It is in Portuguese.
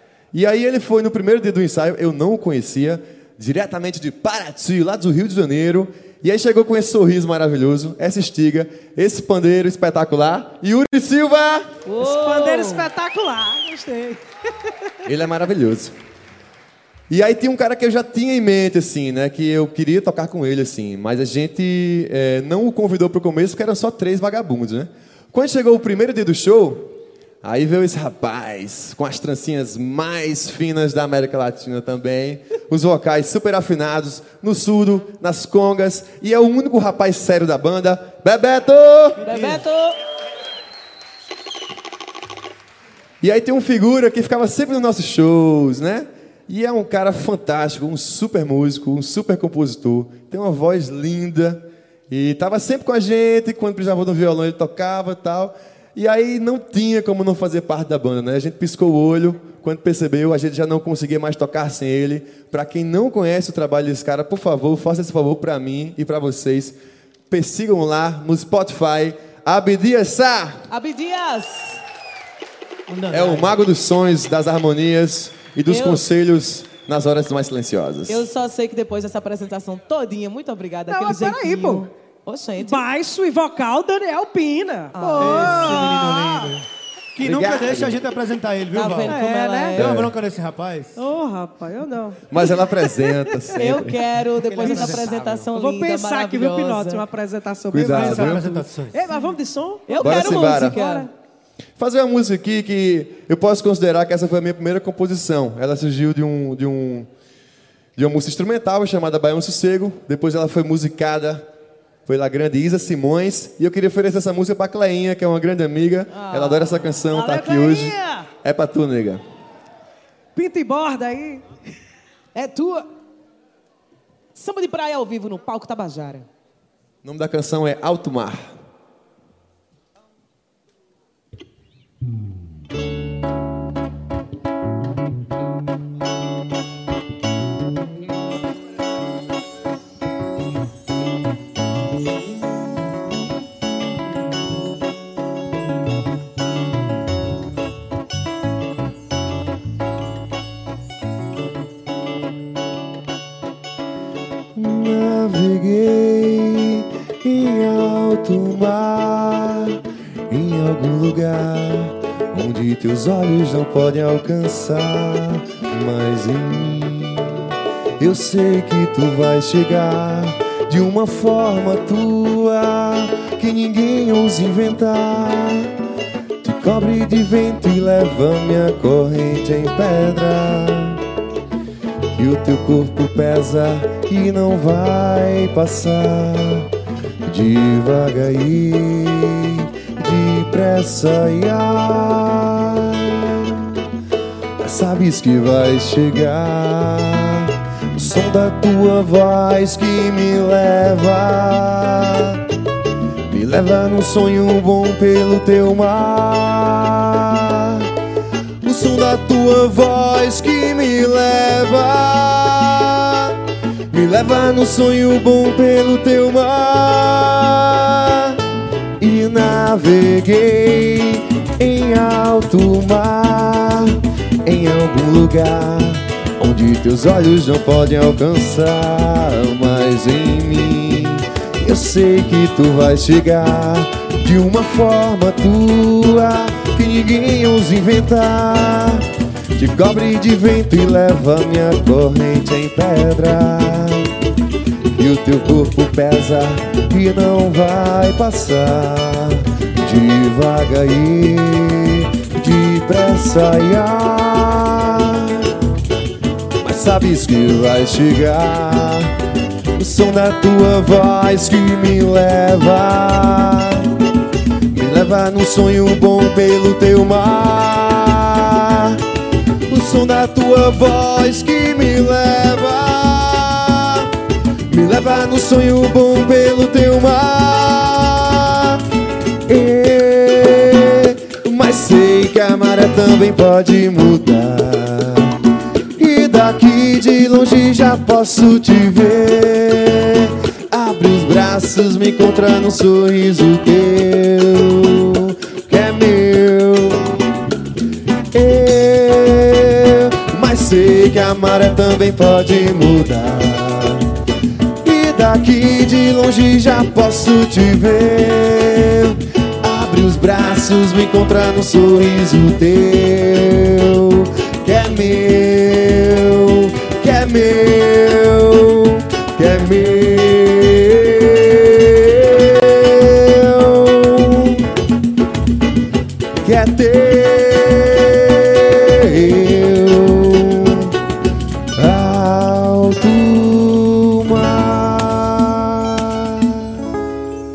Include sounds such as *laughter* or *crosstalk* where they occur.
E aí ele foi no primeiro dia do ensaio, eu não o conhecia, diretamente de Paraty, lá do Rio de Janeiro. E aí chegou com esse sorriso maravilhoso, essa estiga, esse pandeiro espetacular. Yuri Silva! Esse pandeiro espetacular. Gostei. *laughs* Ele é maravilhoso. E aí tinha um cara que eu já tinha em mente, assim, né? Que eu queria tocar com ele, assim. Mas a gente é, não o convidou pro começo, porque eram só três vagabundos, né? Quando chegou o primeiro dia do show, aí veio esse rapaz, com as trancinhas mais finas da América Latina também. Os vocais super afinados, no surdo, nas congas. E é o único rapaz sério da banda, Bebeto! Bebeto. E aí tem um figura que ficava sempre nos nossos shows, né? E é um cara fantástico, um super músico, um super compositor. Tem uma voz linda. E estava sempre com a gente, quando precisava do violão ele tocava e tal. E aí não tinha como não fazer parte da banda, né? A gente piscou o olho, quando percebeu, a gente já não conseguia mais tocar sem ele. Para quem não conhece o trabalho desse cara, por favor, faça esse favor para mim e para vocês. Persigam lá no Spotify, Abdias Sá. Abdias. É o mago dos sonhos, das harmonias e dos Eu- conselhos nas horas mais silenciosas. Eu só sei que depois dessa apresentação todinha, muito obrigada. Não, aquele mas peraí, jeitinho. Ô, gente. Baixo e vocal, Daniel Pina. Ah, Esse menino lindo. Que nunca Obrigado. deixa a gente apresentar ele, viu, Tá Val? vendo como É, ela né? é? Deu uma bronca nesse rapaz? Ô, rapaz, eu não. Mas ela apresenta *laughs* sempre. Eu quero, depois é dessa apresentável. apresentação Eu vou linda, pensar aqui, viu. Pinote, uma apresentação Cuidado, bem viu? apresentações. Ei, mas vamos de som? Eu Bora quero música. Bora. Fazer uma música aqui que eu posso considerar que essa foi a minha primeira composição. Ela surgiu de um de um de uma música instrumental chamada Baião Sossego. Depois ela foi musicada pela grande Isa Simões. E eu queria oferecer essa música pra Cleinha, que é uma grande amiga. Ela adora essa canção, tá aqui hoje. Cleinha! É pra tu, nega. Pinta e borda aí. É tua. Samba de praia ao vivo no palco Tabajara. O nome da canção é Alto Mar. Naveguei em alto mar, em algum lugar onde teus olhos não podem alcançar, mas em mim eu sei que tu vais chegar de uma forma tua que ninguém ousa inventar. Te cobre de vento e leva minha corrente em pedra. E o teu corpo pesa e não vai passar. Devagarinho, depressa e Mas sabes que vai chegar. O som da tua voz que me leva. Me leva num sonho bom pelo teu mar. O som da tua voz leva. Me leva num sonho bom pelo teu mar. E naveguei em alto mar Em algum lugar Onde teus olhos não podem alcançar Mas em mim Eu sei que tu vais chegar. De uma forma tua Que ninguém ousa inventar te cobre de vento e leva minha corrente em pedra. E o teu corpo pesa e não vai passar. Devagarinho, depressa e Mas sabes que vai chegar. O som da tua voz que me leva. Me leva num sonho bom pelo teu mar som da tua voz que me leva. Me leva no sonho bom pelo teu mar. E- Mas sei que a maré também pode mudar. E daqui de longe já posso te ver. Abre os braços, me encontra num sorriso teu maré também pode mudar. E daqui de longe já posso te ver. Abre os braços, me encontrar no sorriso teu. Que é meu, que é meu,